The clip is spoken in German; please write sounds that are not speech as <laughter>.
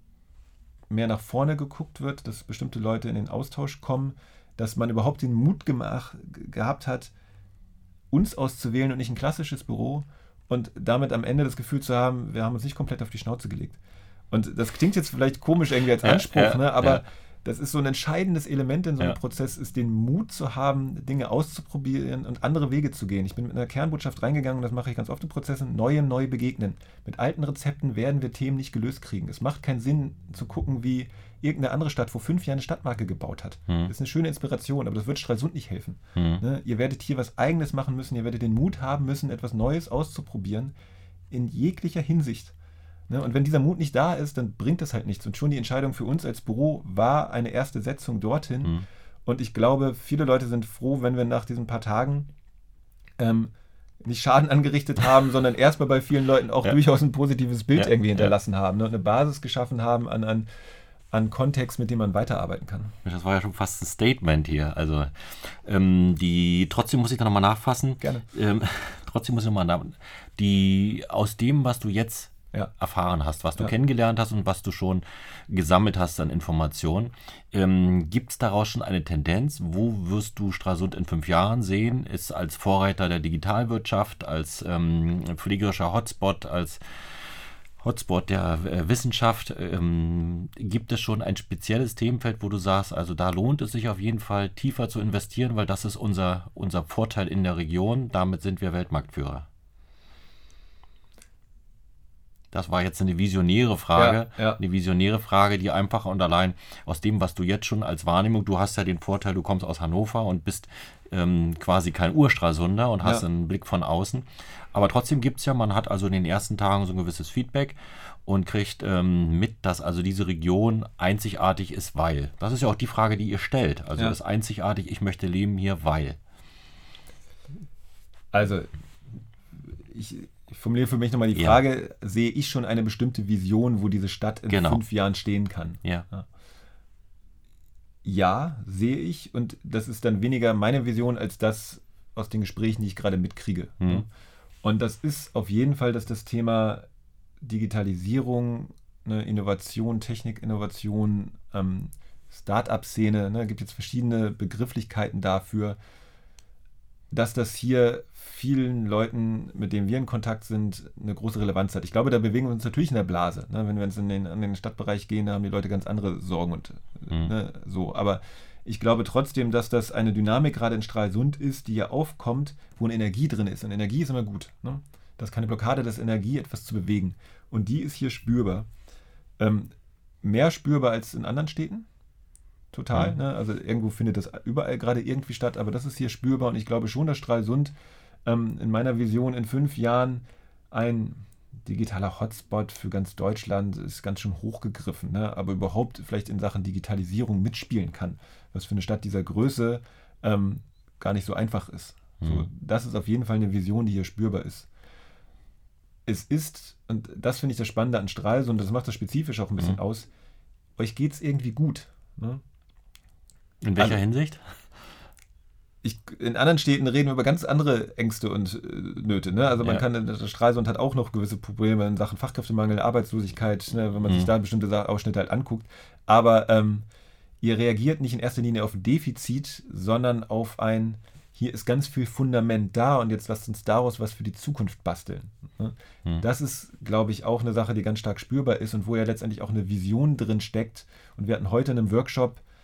mehr nach vorne geguckt wird, dass bestimmte Leute in den Austausch kommen, dass man überhaupt den Mut gemacht, gehabt hat, uns auszuwählen und nicht ein klassisches Büro, und damit am Ende das Gefühl zu haben, wir haben uns nicht komplett auf die Schnauze gelegt. Und das klingt jetzt vielleicht komisch irgendwie als Anspruch, ja, ja, ne? aber ja. das ist so ein entscheidendes Element in so einem Prozess, ist den Mut zu haben, Dinge auszuprobieren und andere Wege zu gehen. Ich bin mit einer Kernbotschaft reingegangen, das mache ich ganz oft in Prozessen, neuem neu begegnen. Mit alten Rezepten werden wir Themen nicht gelöst kriegen. Es macht keinen Sinn zu gucken, wie irgendeine andere Stadt vor fünf Jahren eine Stadtmarke gebaut hat. Hm. Das ist eine schöne Inspiration, aber das wird Stralsund nicht helfen. Hm. Ne? Ihr werdet hier was Eigenes machen müssen, ihr werdet den Mut haben müssen, etwas Neues auszuprobieren, in jeglicher Hinsicht. Ne? Und wenn dieser Mut nicht da ist, dann bringt das halt nichts. Und schon die Entscheidung für uns als Büro war eine erste Setzung dorthin. Hm. Und ich glaube, viele Leute sind froh, wenn wir nach diesen paar Tagen ähm, nicht Schaden angerichtet haben, <laughs> sondern erstmal bei vielen Leuten auch ja. durchaus ein positives Bild ja. irgendwie hinterlassen haben ne? und eine Basis geschaffen haben an, an, an Kontext, mit dem man weiterarbeiten kann. Das war ja schon fast ein Statement hier. Also ähm, die trotzdem muss ich da nochmal nachfassen. Gerne. Ähm, <laughs> trotzdem muss ich nochmal die aus dem, was du jetzt ja. erfahren hast, was du ja. kennengelernt hast und was du schon gesammelt hast an Informationen. Ähm, Gibt es daraus schon eine Tendenz? Wo wirst du Stralsund in fünf Jahren sehen? Ist als Vorreiter der Digitalwirtschaft, als ähm, pflegerischer Hotspot, als Hotspot der äh, Wissenschaft. Ähm, gibt es schon ein spezielles Themenfeld, wo du sagst, also da lohnt es sich auf jeden Fall tiefer zu investieren, weil das ist unser, unser Vorteil in der Region. Damit sind wir Weltmarktführer. Das war jetzt eine visionäre Frage. Ja, ja. Eine visionäre Frage, die einfach und allein aus dem, was du jetzt schon als Wahrnehmung, du hast ja den Vorteil, du kommst aus Hannover und bist ähm, quasi kein Urstralsunder und hast ja. einen Blick von außen. Aber trotzdem gibt es ja, man hat also in den ersten Tagen so ein gewisses Feedback und kriegt ähm, mit, dass also diese Region einzigartig ist, weil. Das ist ja auch die Frage, die ihr stellt. Also ja. ist einzigartig, ich möchte leben hier, weil. Also, ich, ich formuliere für mich nochmal die Frage, ja. sehe ich schon eine bestimmte Vision, wo diese Stadt in genau. fünf Jahren stehen kann? Ja. ja. ja. sehe ich. Und das ist dann weniger meine Vision als das aus den Gesprächen, die ich gerade mitkriege. Mhm. Und das ist auf jeden Fall, dass das Thema Digitalisierung, ne, Innovation, Technikinnovation, ähm, Start-up-Szene, ne, gibt jetzt verschiedene Begrifflichkeiten dafür, dass das hier vielen Leuten, mit denen wir in Kontakt sind, eine große Relevanz hat. Ich glaube, da bewegen wir uns natürlich in der Blase. Ne? Wenn wir jetzt in den, in den Stadtbereich gehen, da haben die Leute ganz andere Sorgen und mhm. ne, so. Aber ich glaube trotzdem, dass das eine Dynamik gerade in Stralsund ist, die ja aufkommt, wo eine Energie drin ist. Und Energie ist immer gut. Ne? Das ist keine Blockade, das ist Energie, etwas zu bewegen. Und die ist hier spürbar. Ähm, mehr spürbar als in anderen Städten total. Mhm. Ne? Also irgendwo findet das überall gerade irgendwie statt, aber das ist hier spürbar und ich glaube schon, dass Stralsund ähm, in meiner Vision in fünf Jahren ein digitaler Hotspot für ganz Deutschland ist ganz schön hochgegriffen, ne? aber überhaupt vielleicht in Sachen Digitalisierung mitspielen kann, was für eine Stadt dieser Größe ähm, gar nicht so einfach ist. Mhm. So, das ist auf jeden Fall eine Vision, die hier spürbar ist. Es ist, und das finde ich das Spannende an Stralsund, das macht das spezifisch auch ein bisschen mhm. aus, euch geht es irgendwie gut. Ne? In welcher An Hinsicht? Ich, in anderen Städten reden wir über ganz andere Ängste und äh, Nöte. Ne? Also man ja. kann, der Stralsund hat auch noch gewisse Probleme in Sachen Fachkräftemangel, Arbeitslosigkeit, ne? wenn man mhm. sich da bestimmte Ausschnitte halt anguckt. Aber ähm, ihr reagiert nicht in erster Linie auf ein Defizit, sondern auf ein, hier ist ganz viel Fundament da und jetzt lasst uns daraus was für die Zukunft basteln. Ne? Mhm. Das ist, glaube ich, auch eine Sache, die ganz stark spürbar ist und wo ja letztendlich auch eine Vision drin steckt. Und wir hatten heute in einem Workshop